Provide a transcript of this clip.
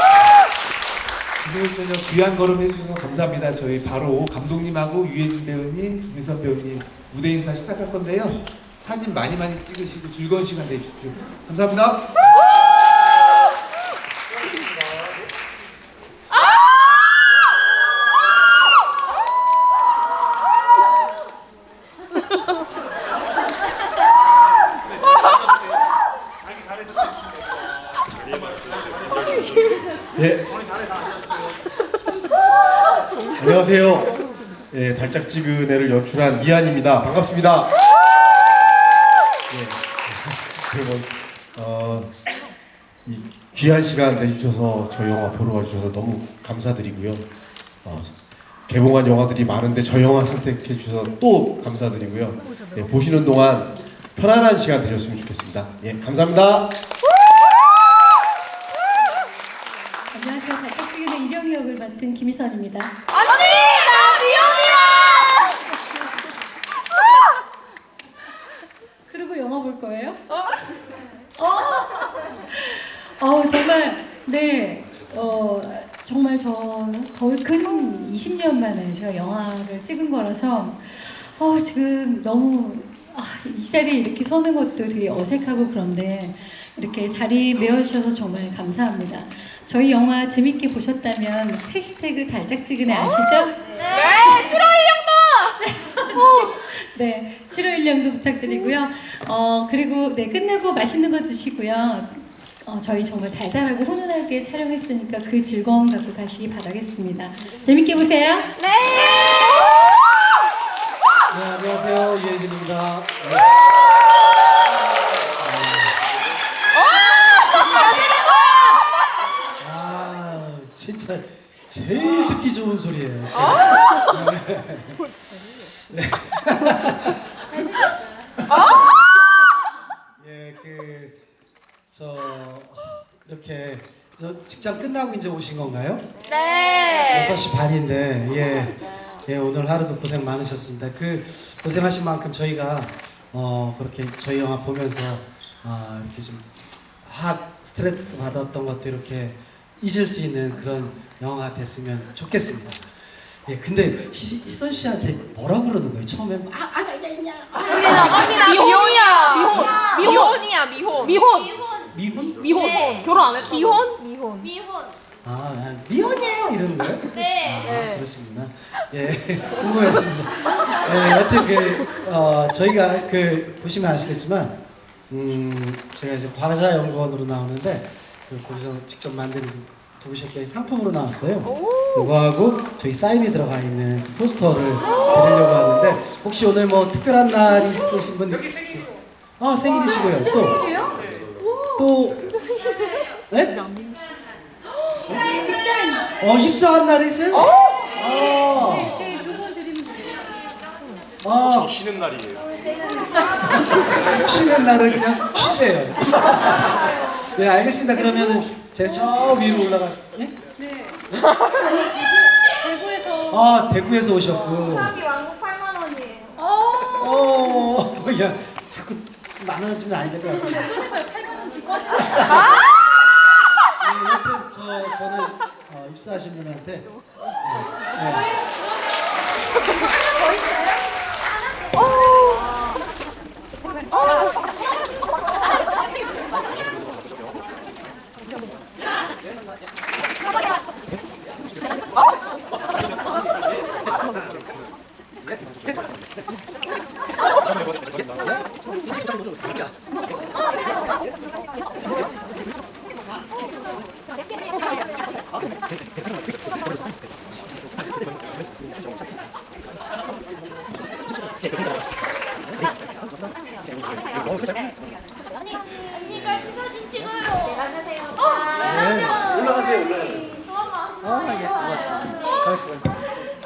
금요일 저녁 귀한 걸음 해주셔서 감사합니다. 저희 바로 감독님하고 유해진 배우님, 김희선 배우님 무대 인사 시작할 건데요. 사진 많이 많이 찍으시고 즐거운 시간 되십시오. 감사합니다. 네. 안녕하세요. 예, 달짝지근해를 연출한 이한입니다. 반갑습니다. 예. 그리고 어, 이 귀한 시간 내주셔서 저 영화 보러 와주셔서 너무 감사드리고요. 어, 개봉한 영화들이 많은데 저 영화 선택해 주셔서 또 감사드리고요. 예, 보시는 동안 편안한 시간 되셨으면 좋겠습니다. 예, 감사합니다. 안녕하세요. 달짝지근의 일영이 역을 맡은 김희선입니다. 언니 나 미혼이야. 그리고 영화 볼 거예요? 어? 어 정말 네. 어 정말 저 거의 근 20년 만에 제가 영화를 찍은 거라서 어 지금 너무 아, 이 자리에 이렇게 서는 것도 되게 어색하고 그런데 이렇게 자리 메워주셔서 정말 감사합니다. 저희 영화 재밌게 보셨다면 해시태그 달짝지근해 아시죠? 네, 7월 네, 7월 1년도 부탁드리고요. 어, 그리고 네, 끝나고 맛있는 거 드시고요. 어, 저희 정말 달달하고 훈훈하게 촬영했으니까 그 즐거움 갖고 가시기 바라겠습니다. 재밌게 보세요. 네. 네, 안녕하세요. 유혜진입니다. 네. 아, 진짜 제일 듣기 좋은 소리예요. 제가. 네. 예, 그, 저, 이렇게, 저 직장 끝나고 이제 오신 건가요? 네. 6시 반인데 예. 예, 오늘 하루도 고생 많으셨습니다. 그 고생하신 만큼 저희가 어 그렇게 저희 영화 보면서 어 이렇게 좀확 스트레스 받았던 것도 이렇게 잊을 수 있는 그런 영화가 됐으면 좋겠습니다. 예, 근데 희, 희선 씨한테 뭐라 그러는 거예요? 처음에 아, 아, 아, 아, 아, 언니 나 미혼이야. 미혼. 미혼이야 미혼. 미혼. 미혼? 미혼. 결혼 안 했어. 기혼? 미혼. 미혼. 아, 아, 미혼이에요 이러는 거예요? 네. 아, 네. 그러시구나. 예, 궁금했습니다. 예, 여튼 그 어, 저희가 그 보시면 아시겠지만, 음, 제가 이제 과자 연구원으로 나오는데 그 거기서 직접 만든 그 두부셰프의 상품으로 나왔어요. 이거하고 저희 사인이 들어가 있는 그 포스터를 드리려고 하는데 혹시 오늘 뭐 특별한 날 있으신 분? 아 생일이시고요. 또 또. 네? 어 입사한 날이세요? 아, 네, 두분 드리면 돼요. 아 쉬는 날이에요. 쉬는 날은 그냥 쉬세요. 네 알겠습니다. 그러면은 제가 저 위로 올라가. 네? 네. 대구에서 아 대구에서 오셨고. 왕복 8만 원이에요. 어, 야 자꾸 많아지면 안 될 것 같은데. 8만 원 줄거 네, 여튼 저 저는 어, 입사하신 분한테. 네, 네. 언니가 시사진 찍어요. 내려가세요. 어, 올라가세요, 올라가세요. 아, 예, 고맙습니다. 고맙습니다.